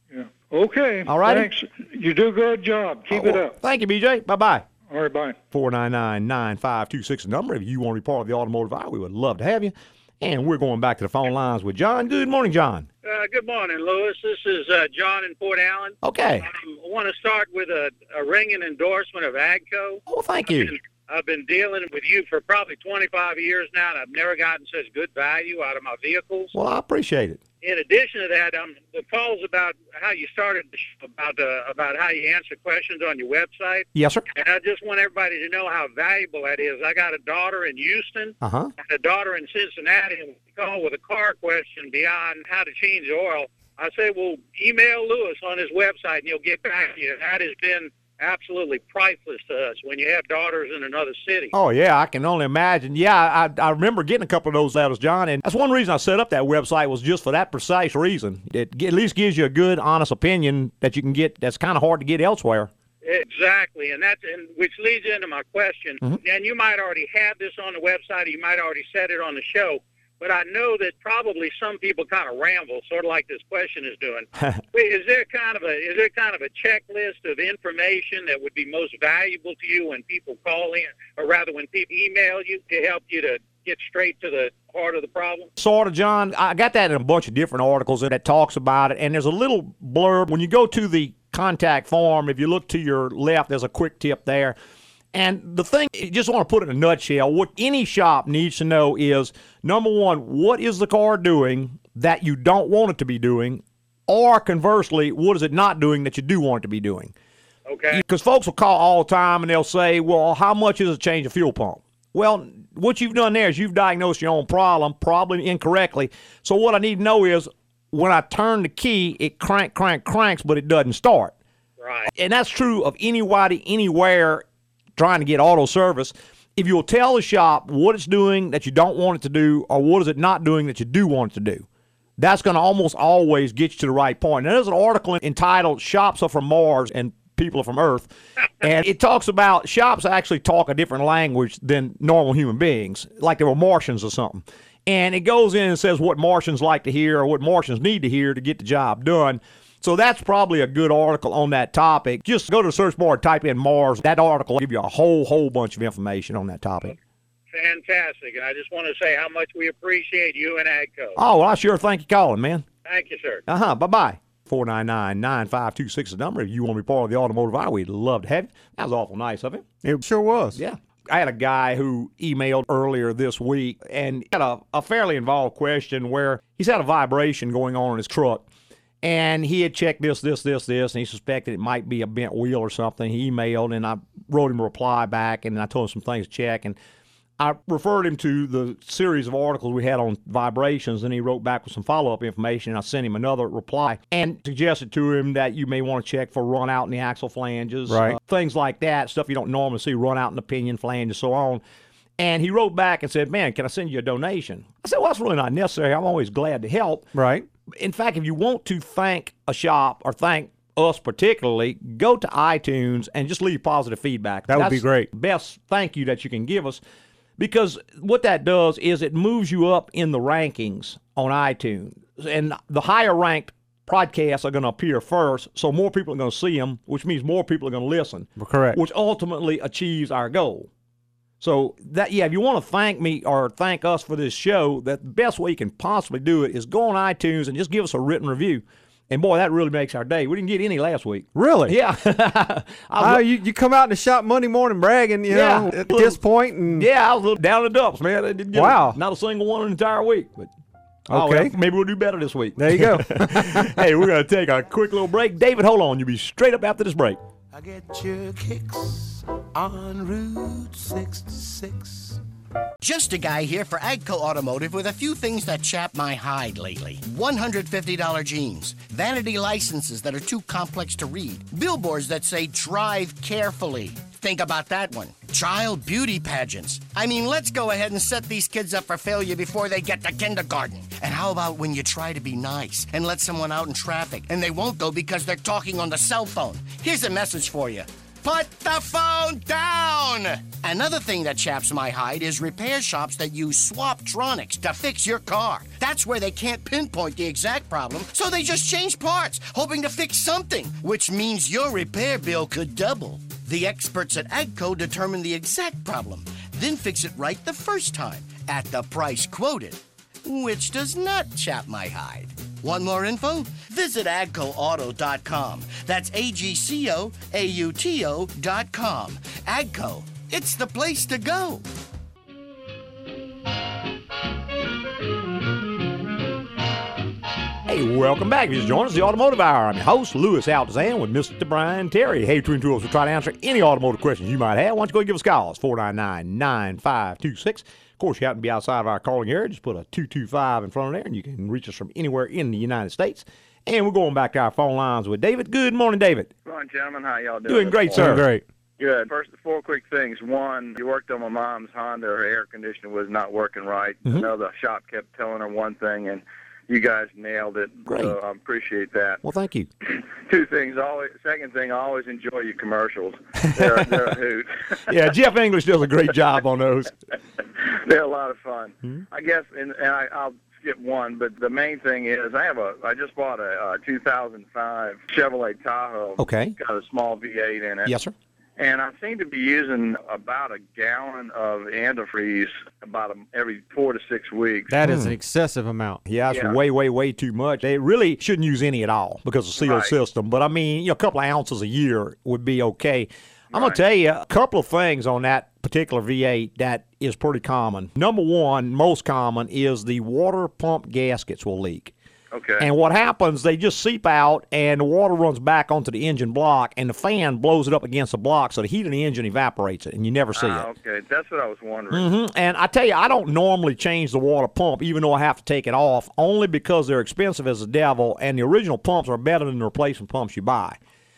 Yeah. Okay. All right. Thanks. You do a good job. Keep it up. Thank you, BJ. Bye bye. All right. Bye. 499 9526 number. If you want to be part of the automotive hour, we would love to have you. And we're going back to the phone lines with John. Good morning, John. Uh, good morning, Louis. This is uh, John in Port Allen. Okay. Um, I want to start with a, a ringing endorsement of AGCO. Oh, thank you. I've been dealing with you for probably 25 years now, and I've never gotten such good value out of my vehicles. Well, I appreciate it. In addition to that, um, the calls about how you started the about uh, about how you answer questions on your website, Yes, sir. and I just want everybody to know how valuable that is. I got a daughter in Houston Uh huh. and a daughter in Cincinnati, and we call with a car question beyond how to change oil. I say, well, email Louis on his website, and he'll get back to you. That has been absolutely priceless to us when you have daughters in another city. Oh yeah, I can only imagine. Yeah, I, I remember getting a couple of those letters, John, and that's one reason I set up that website was just for that precise reason. It at least gives you a good, honest opinion that you can get. That's kind of hard to get elsewhere. Exactly, and that's and which leads into my question. Mm-hmm. And you might already have this on the website, or you might already said it on the show. But I know that probably some people kind of ramble, sort of like this question is doing. Is there kind of a is there kind of a checklist of information that would be most valuable to you when people call in, or rather when people email you to help you to get straight to the heart of the problem? Sort of, John. I got that in a bunch of different articles that talks about it, and there's a little blurb when you go to the contact form. If you look to your left, there's a quick tip there. And the thing, you just want to put it in a nutshell, what any shop needs to know is number one, what is the car doing that you don't want it to be doing? Or conversely, what is it not doing that you do want it to be doing? Okay. Because folks will call all the time and they'll say, well, how much is a change of fuel pump? Well, what you've done there is you've diagnosed your own problem, probably incorrectly. So what I need to know is when I turn the key, it crank, crank, cranks, but it doesn't start. Right. And that's true of anybody, anywhere trying to get auto service. if you'll tell the shop what it's doing that you don't want it to do, or what is it not doing that you do want it to do, that's going to almost always get you to the right point. Now, there's an article entitled "Shops Are from Mars and People Are from Earth," and it talks about shops actually talk a different language than normal human beings, like they were Martians or something. And it goes in and says what Martians like to hear or what Martians need to hear to get the job done. So that's probably a good article on that topic. Just go to the search bar, type in Mars. That article will give you a whole, whole bunch of information on that topic. Fantastic. And I just want to say how much we appreciate you and AGCO. Oh, well, I sure thank you calling, man. Thank you, sir. Uh huh. Bye bye. 499 9526 is the number. If you want to be part of the automotive hour, we'd love to have you. That was awful nice of him. It sure was. Yeah. I had a guy who emailed earlier this week and had a, a fairly involved question where he's had a vibration going on in his truck. And he had checked this, this, this, this, and he suspected it might be a bent wheel or something. He emailed, and I wrote him a reply back, and I told him some things to check. And I referred him to the series of articles we had on vibrations, and he wrote back with some follow up information. And I sent him another reply and suggested to him that you may want to check for run out in the axle flanges, Right. uh, things like that, stuff you don't normally see run out in the pinion flange and so on. And he wrote back and said, Man, can I send you a donation? I said, Well, that's really not necessary. I'm always glad to help. Right. In fact, if you want to thank a shop or thank us particularly, go to iTunes and just leave positive feedback. That would be great. Best thank you that you can give us. Because what that does is it moves you up in the rankings on iTunes. And the higher ranked podcasts are going to appear first, so more people are going to see them, which means more people are going to listen. Correct. Which ultimately achieves our goal. So that yeah, if you want to thank me or thank us for this show, that the best way you can possibly do it is go on iTunes and just give us a written review. And boy, that really makes our day. We didn't get any last week. Really? Yeah. I Oh, was, you, you come out in the shop Monday morning bragging, you Yeah. know, at this point, and yeah, I was a little down in the dumps, man. I didn't get Wow. not a single one in the entire week. But oh, Okay. well, maybe we'll do better this week. there you go. hey, we're gonna take a quick little break. David, hold on. You'll be straight up after this break. I get your kicks on Route 66. Just a guy here for Agco Automotive with a few things that chap my hide lately. $150 jeans, vanity licenses that are too complex to read, billboards that say drive carefully. Think about that one. Child beauty pageants. I mean, let's go ahead and set these kids up for failure before they get to kindergarten. And how about when you try to be nice and let someone out in traffic and they won't go because they're talking on the cell phone? Here's a message for you. Put the phone down! Another thing that chaps my hide is repair shops that use Swaptronics to fix your car. That's where they can't pinpoint the exact problem, so they just change parts, hoping to fix something, which means your repair bill could double. The experts at AGCO determine the exact problem, then fix it right the first time at the price quoted which does not chap my hide. Want more info? Visit agcoauto.com. That's A G C O A U T O.com. Agco, it's the place to go. Hey, welcome back. If you joined us, the Automotive Hour. I'm your host, Louis Altazan, with Mr. Brian Terry. Hey, Twin Tools will try to answer any automotive questions you might have. Why don't you go give us a call? It's 499 9526. Of course, you happen to be outside of our calling area, just put a 225 in front of there, and you can reach us from anywhere in the United States. And we're going back to our phone lines with David. Good morning, David. Good morning, gentlemen. How y'all doing? Doing great, sir. morning? Great. Good. First, four quick things. One, you worked on my mom's Honda. Her air conditioner was not working right. Mm-hmm. I know the shop kept telling her one thing, and you guys nailed it. Great. So I appreciate that. Well, thank you. Two things. Always. Second thing, I always enjoy your commercials. They're, they're a hoot. Yeah, Jeff English does a great job on those. they're a lot of fun. Hmm? I guess, and, and I, I'll skip one, but the main thing is I have a. I just bought a, uh 2005 Chevrolet Tahoe. Okay. Got a small V8 in it. Yes, sir. And I seem to be using about a gallon of antifreeze about a, every four to six weeks. That is an hmm. excessive amount. Yeah, it's Yeah. way, way, way too much. They really shouldn't use any at all because of sealed Right. system. But I mean, you know, a couple of ounces a year would be okay. I'm gonna tell you a couple of things on that particular V8 that is pretty common. Number one, most common is the water pump gaskets will leak. Okay. And what happens, they just seep out and the water runs back onto the engine block and the fan blows it up against the block so the heat in the engine evaporates it and you never see Ah, it. okay, that's what I was wondering. Mm-hmm. And I tell you, I don't normally change the water pump, even though I have to take it off, only because they're expensive as the devil, and the original pumps are better than the replacement pumps you buy.